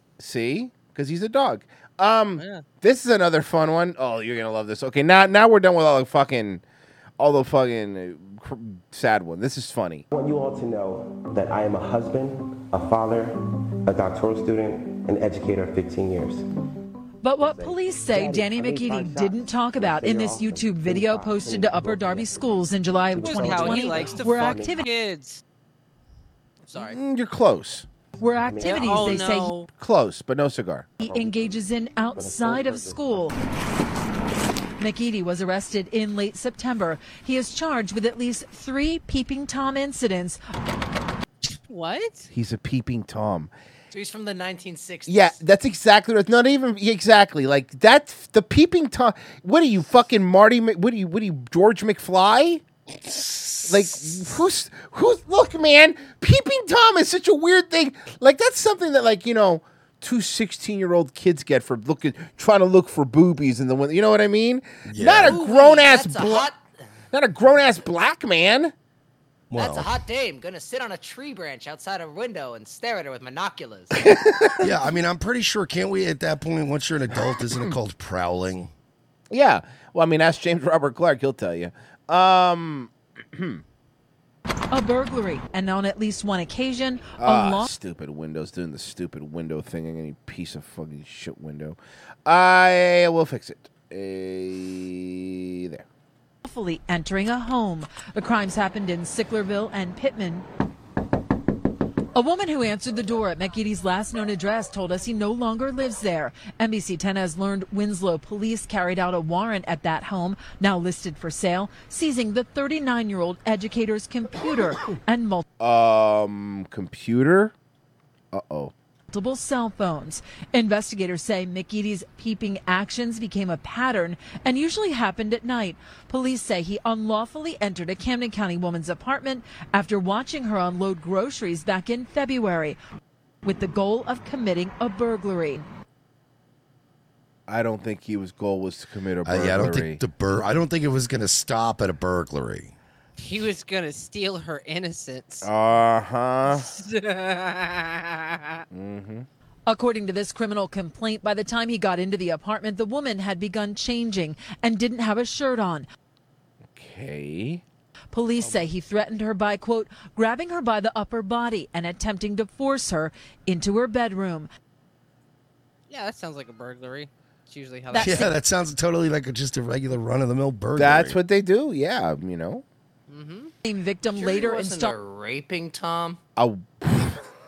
See, because he's a dog. Um, this is another fun one. Oh, you're gonna love this. Okay, now now we're done with all the fucking, all the fucking uh, cr- sad one. This is funny. I want you all to know that I am a husband, a father, a doctoral student, an educator of 15 years. But what police say Danny McKinney didn't talk about in this YouTube video posted to Upper Darby Schools in July of Just how he 2020 likes to were fuck kids. Sorry. you're close. were activities Oh, they no. Close, but no cigar. say he engages in outside of school. McEady was arrested in late September. He is charged with at least three peeping tom incidents. What? He's a peeping tom. So he's from the 1960s. Yeah, that's exactly what. Not even yeah, exactly like that's the peeping tom. What are you fucking Marty? Mc- What are you? What are you George McFly? Like who's who's? Look, man, peeping tom is such a weird thing. Like that's something that like you know two 16 year old kids get for looking trying to look for boobies in the window. You know what I mean? Not a Boobies, grown ass that's a black. hot- Not a grown ass black man. That's a hot dame. Gonna sit on a tree branch outside a window and stare at her with monoculars. Mm. yeah, I mean, I'm pretty sure. Can't we at that point, once you're an adult, isn't it called prowling? Yeah. Well, I mean, ask James Robert Clark. He'll tell you. Um. A burglary, and on at least one occasion, a Ah, law stupid Windows doing the stupid window thing. Any piece of fucking shit window. I will fix it. Eh, there. lawfully entering a home. The crimes happened in Sicklerville and Pittman. A woman who answered the door at McEady's last known address told us he no longer lives there. NBC 10 has learned Winslow police carried out a warrant at that home, now listed for sale, seizing the 39 year old educator's computer and multiple. Um, computer. Uh oh. multiple cell phones. Investigators say McEady's peeping actions became a pattern and usually happened at night. Police say he unlawfully entered a Camden County woman's apartment after watching her unload groceries back in February with the goal of committing a burglary. I don't think he was goal was to commit a I, burglary. Uh, yeah, I don't think the bur- I don't think it was going to stop at a burglary. He was gonna steal her innocence. Uh huh. Mm-hmm. According to this criminal complaint, by the time he got into the apartment, the woman had begun changing and didn't have a shirt on. Okay. Um, Police say he threatened her by, quote, grabbing her by the upper body and attempting to force her into her bedroom. Yeah, that sounds like a burglary. It's usually how that. Yeah, that sounds totally like a, just a regular run of the mill burglary. That's what they do. Oh, Yeah, you know. Same victim Sure he later wasn't installed. a raping Tom. A